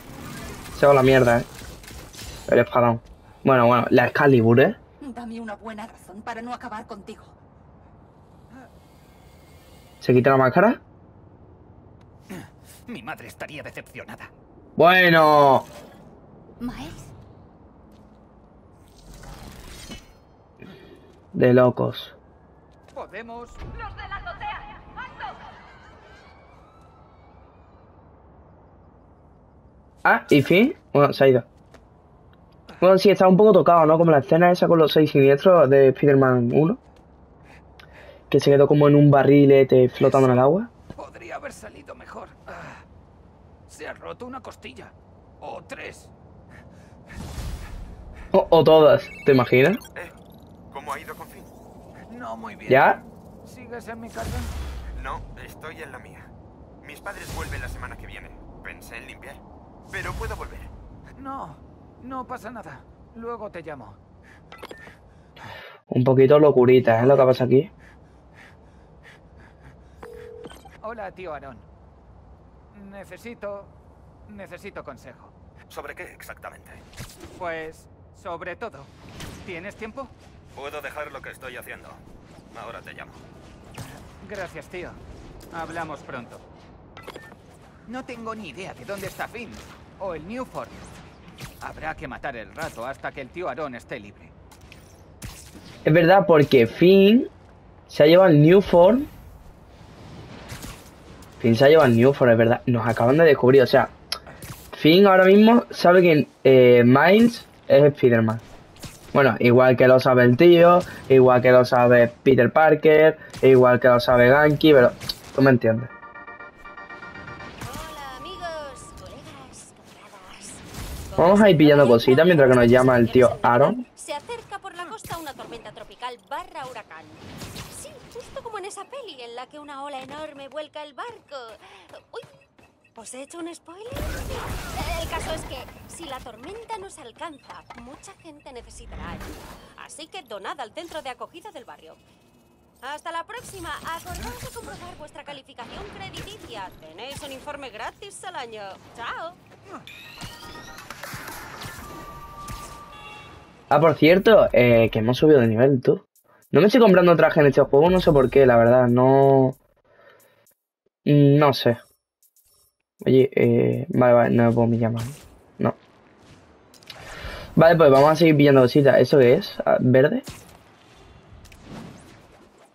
Se va la mierda, ¿eh? El espadón. Bueno, bueno, la Excalibur, ¿eh? Dame una buena razón para no acabar contigo. ¿Se quita la máscara? Mi madre estaría decepcionada. Bueno. Miles, De locos. Podemos... los de la azotea. ¡Alto! Ah, ¿y fin? Bueno, se ha ido. Bueno, sí, está un poco tocado, ¿no? Como la escena esa con los seis siniestros de Spider-Man 1. Que se quedó como en un barrilete flotando en el agua. Podría haber salido mejor. Se ha roto una costilla. O tres. O, o todas, ¿te imaginas? ¿Eh? ¿Cómo ha ido con Finn? No muy bien. ¿Ya? ¿Sigues en mi carga? No, estoy en la mía. Mis padres vuelven la semana que viene. Pensé en limpiar. Pero puedo volver. No, no pasa nada. Luego te llamo. Un poquito locurita, ¿eh? Lo que pasa aquí. Hola, tío Aarón. Necesito... Necesito consejo. ¿Sobre qué exactamente? Pues, sobre todo. ¿Tienes tiempo? Puedo dejar lo que estoy haciendo. Ahora te llamo. Gracias, tío. Hablamos pronto. No tengo ni idea de dónde está Finn. O el Newford. Habrá que matar el rato hasta que el tío Aarón esté libre. Es verdad, porque Finn se ha llevado el Newford. Finn se ha llevado el Newford, es verdad. Nos acaban de descubrir, o sea, Finn ahora mismo sabe que eh, Miles es Spider-Man. Bueno, igual que lo sabe el tío, igual que lo sabe Peter Parker, igual que lo sabe Ganky, pero tú me entiendes. Vamos a ir pillando cositas mientras que nos llama el tío Aaron. Se acerca por la costa una tormenta tropical barra huracán. Esa peli en la que una ola enorme vuelca el barco. Uy, ¿os he hecho un spoiler? El caso es que si la tormenta nos alcanza, mucha gente necesitará ayuda. Así que donad al centro de acogida del barrio. Hasta la próxima. Acordaos de comprobar vuestra calificación crediticia. Tenéis un informe gratis al año. Chao. Ah, por cierto, eh, que hemos subido de nivel, tú. No me estoy comprando traje en este juego, no sé por qué, la verdad, no... No sé. Oye, eh... Vale, vale, no me puedo me llamar. No. Vale, pues vamos a seguir pillando cositas. ¿Eso qué es? Ah, ¿Verde?